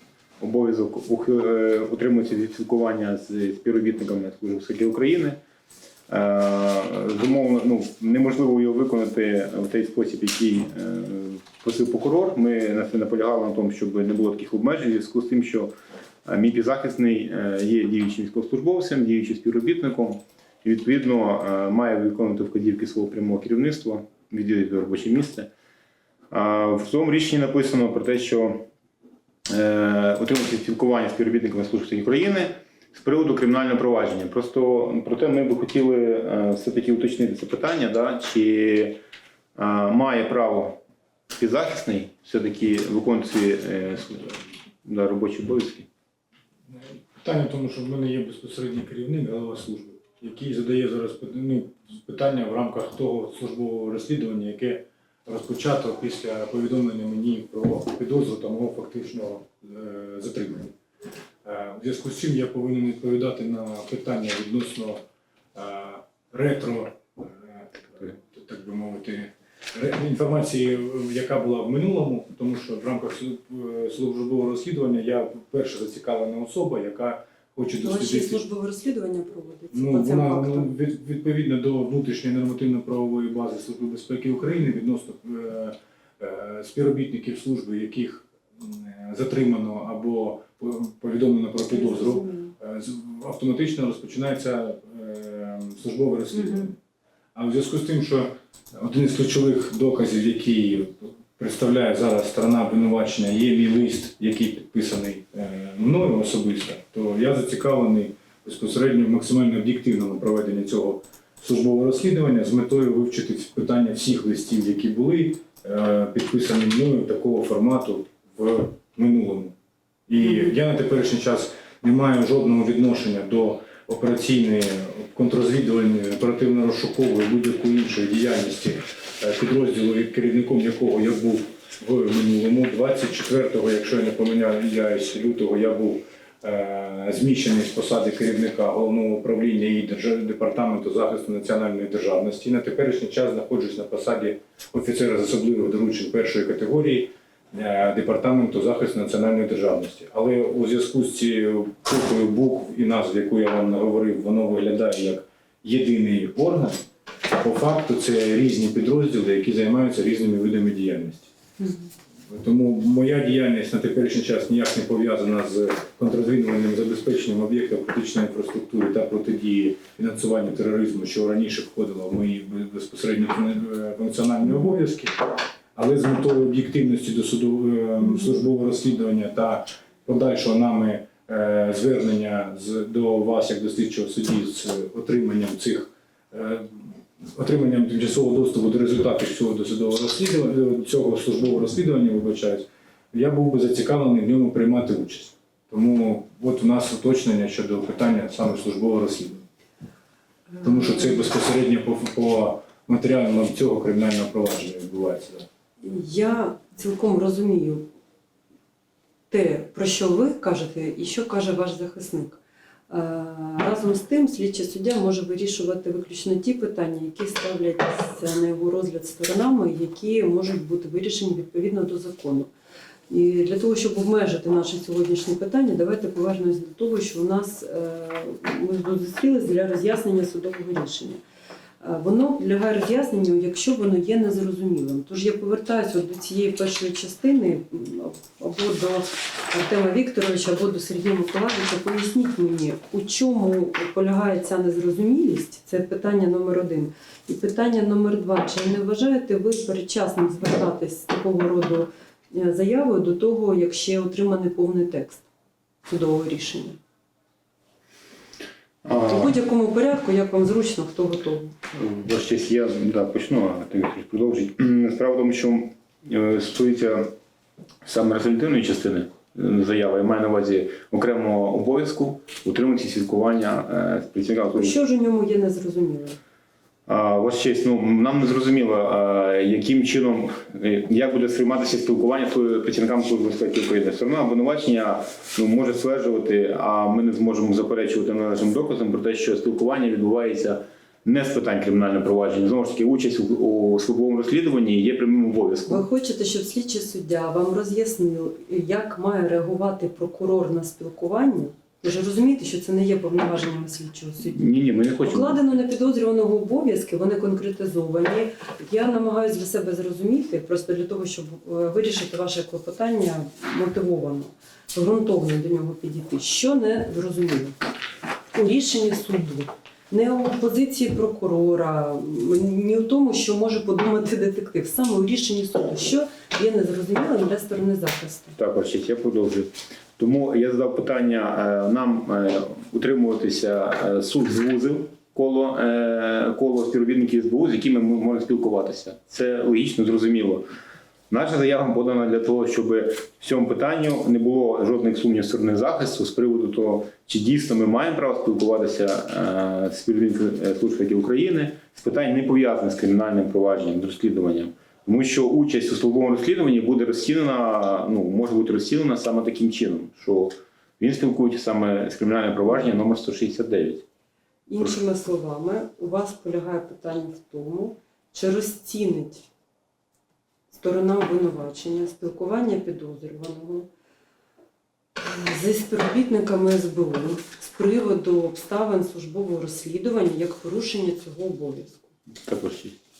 обов'язок е, утримується від спілкування з співробітниками Служби безпеки України. Е, Зумовно, ну, неможливо його виконати в той спосіб, який е, просив прокурор. Ми на це наполягали на тому, щоб не було таких обмежень, в зв'язку з тим, що мій підзахисний є діючим військовослужбовцем, діючим співробітником, і відповідно е, має виконувати вказівки свого прямого керівництва, відвідати робоче місце. В цьому рішенні написано про те, що е, отримати спілкування з співробітниками Служби України з приводу кримінального провадження. Просто проте ми би хотіли е, все-таки уточнити це питання, да, чи має право підзахисний все-таки виконувати свої да, робочі обов'язки. Питання в тому, що в мене є безпосередній керівник, голова служби, який задає зараз ну, питання в рамках того службового розслідування, яке розпочато після повідомлення мені про підозру та мого фактичного е, затримання. Е, У зв'язку з чим я повинен відповідати на питання відносно е, ретро, е, так би мовити, інформації, яка була в минулому, тому що в рамках е, службового розслідування я перша зацікавлена особа, яка хоче дослідити. службове розслідування проводиться Ну, по цим вона фактам. ну, від, відповідно до внутрішньої нормативно-правової бази Служби безпеки України відносно е, е, співробітників служби, яких м, е, затримано або по- повідомлено про підозру, Зрозуміло. е, з- автоматично розпочинається е, службове розслідування. Мгм. А в зв'язку з тим, що один із ключових доказів, який представляє зараз сторона обвинувачення, є мій лист, який підписаний мною особисто, то я зацікавлений безпосередньо в максимально об'єктивному проведенні цього службового розслідування з метою вивчити питання всіх листів, які були е, підписані мною такого формату в минулому. І я на теперішній час не маю жодного відношення до операційної, контррозвідувальної, оперативно-розшукової будь-якої іншої діяльності е, підрозділу, керівником якого я був в минулому. 24-го, якщо я не помиляюсь, лютого я був е, зміщений з посади керівника головного управління і департаменту захисту національної державності. На теперішній час знаходжусь на посаді офіцера з особливих доручень першої категорії е, департаменту захисту національної державності. Але у зв'язку з цією купою букв і назв, яку я вам наговорив, воно виглядає як єдиний орган. По факту це різні підрозділи, які займаються різними видами діяльності. Тому моя діяльність на теперішній час ніяк не пов'язана з контррозвідувальним забезпеченням об'єктів критичної інфраструктури та протидії фінансуванню тероризму, що раніше входило в мої безпосередньо е, функціональні обов'язки. Але з метою об'єктивності до судового службового розслідування та подальшого нами е, звернення до вас як до слідчого судді з отриманням цих е, отриманням тимчасового доступу до результатів цього досудового розслідування, цього службового розслідування, вибачаюсь, я був би зацікавлений в ньому приймати участь. Тому от у нас уточнення щодо питання саме службового розслідування. Тому що це безпосередньо по, по матеріалам цього кримінального провадження відбувається. Я цілком розумію те, про що ви кажете, і що каже ваш захисник. Е, Разом з тим, слідчий суддя може вирішувати виключно ті питання, які ставляться на його розгляд сторонами, які можуть бути вирішені відповідно до закону. І для того, щоб обмежити наше сьогоднішнє питання, давайте повернемось до того, що у нас е, ми зустрілися для роз'яснення судового рішення. Е, Воно підлягає роз'ясненню, якщо воно є незрозумілим. Тож я повертаюся до цієї першої частини або до Артема Вікторовича, або до Сергія Миколаївича. Поясніть мені, у чому полягає ця незрозумілість? Це питання номер один. І питання номер два. Чи не вважаєте ви передчасним звертатись з такого роду е, заявою до того, як ще отриманий повний текст судового рішення? У будь-якому порядку, як вам зручно, хто готовий. Ваш честь, я да, почну, а ти продовжить. Справа в тому, що е, стосується саме результативної частини е, заяви, я маю на увазі окремого обов'язку утримувати слідкування е, з працівника. Що ж у ньому є незрозумілим? Ваш честь, ну нам не зрозуміло, яким чином, е, як буде сприйматися спілкування з працівниками Служби безпеки України. Сторона обвинувачення ну, може стверджувати, а ми не зможемо заперечувати належним доказом про те, що спілкування відбувається не з питань кримінального провадження. Знову ж таки, участь у службовому розслідуванні є прямим обов'язком. Ви хочете, щоб слідчий суддя вам роз'яснив, як має реагувати прокурор на спілкування? Ви ж розумієте, що це не є повноваженнями слідчого судді. Ні, ні, ми не хочемо. Покладено на підозрюваного обов'язки, вони конкретизовані. Я намагаюся для себе зрозуміти, просто для того, щоб е, вирішити ваше клопотання мотивовано, ґрунтовно до нього підійти. Що не зрозуміло у рішенні суду, не у позиції прокурора, ні у тому, що може подумати детектив, саме у рішенні суду, що є незрозумілим для сторони захисту. Також ще я продовжую. Тому я задав питання е, нам е, утримуватися. е, Суд звузив коло, коло співробітників СБУ, з якими ми можемо спілкуватися. Це логічно, зрозуміло. Наша заява подана для того, щоб в цьому питанню не було жодних сумнівів з сторони захисту з приводу того, чи дійсно ми маємо право спілкуватися з співробітниками Служби України з питань не пов'язаних з кримінальним провадженням, з розслідуванням. Тому що участь у службовому розслідуванні буде розцінена, ну може бути розцінена саме таким чином, що він спілкується саме з кримінальним провадженням номер 169. Іншими словами, у вас полягає питання в тому, чи розцінить сторона обвинувачення спілкування підозрюваного зі співробітниками СБУ з приводу обставин службового розслідування як порушення цього обов'язку. Також.